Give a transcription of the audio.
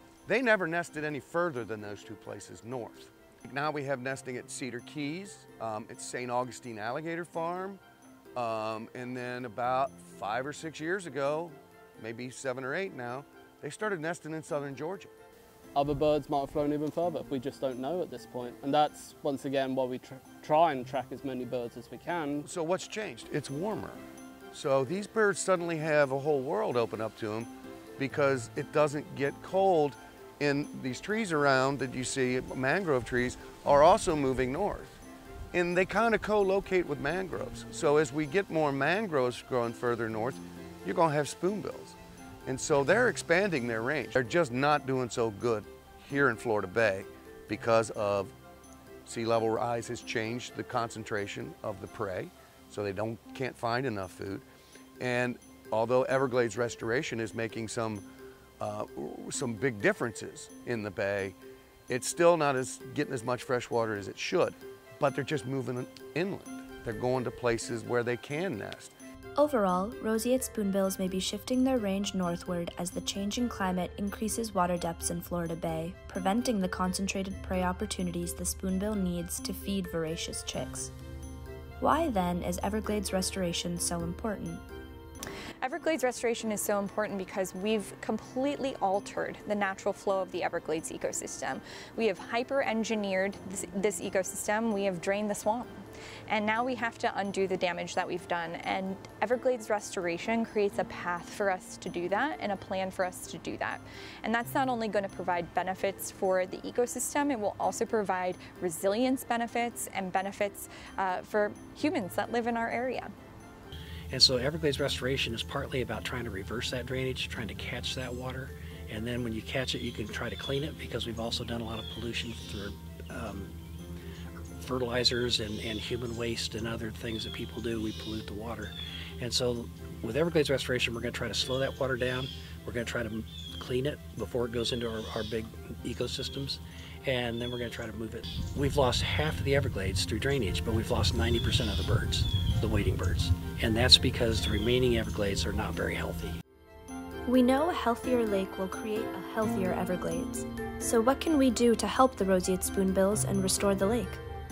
they never nested any further than those two places north. Now we have nesting at Cedar Keys, um, at St. Augustine Alligator Farm, um, and then about five or six years ago, maybe seven or eight now, they started nesting in southern Georgia other birds might have flown even further. We just don't know at this point. And that's, once again, why we tr try and track as many birds as we can. So what's changed? It's warmer. So these birds suddenly have a whole world open up to them because it doesn't get cold and these trees around that you see, mangrove trees, are also moving north. And they kind of co-locate with mangroves. So as we get more mangroves growing further north, you're gonna have spoonbills. And so they're expanding their range. They're just not doing so good here in Florida Bay because of sea level rise has changed the concentration of the prey, so they don't can't find enough food. And although Everglades restoration is making some uh, some big differences in the bay, it's still not as getting as much fresh water as it should. But they're just moving inland. They're going to places where they can nest. Overall, roseate spoonbills may be shifting their range northward as the changing climate increases water depths in Florida Bay, preventing the concentrated prey opportunities the spoonbill needs to feed voracious chicks. Why then is Everglades restoration so important? Everglades restoration is so important because we've completely altered the natural flow of the Everglades ecosystem. We have hyper-engineered this, this, ecosystem, we have drained the swamp. And now we have to undo the damage that we've done. And Everglades restoration creates a path for us to do that and a plan for us to do that. And that's not only going to provide benefits for the ecosystem, it will also provide resilience benefits and benefits uh, for humans that live in our area. And so Everglades restoration is partly about trying to reverse that drainage, trying to catch that water. And then when you catch it, you can try to clean it because we've also done a lot of pollution through um, fertilizers and, and human waste and other things that people do, we pollute the water. And so with Everglades restoration, we're going to try to slow that water down. We're going to try to clean it before it goes into our, our big ecosystems. And then we're going to try to move it. We've lost half of the Everglades through drainage, but we've lost 90% of the birds, the wading birds. And that's because the remaining Everglades are not very healthy. We know a healthier lake will create a healthier Everglades. So what can we do to help the roseate spoonbills and restore the lake?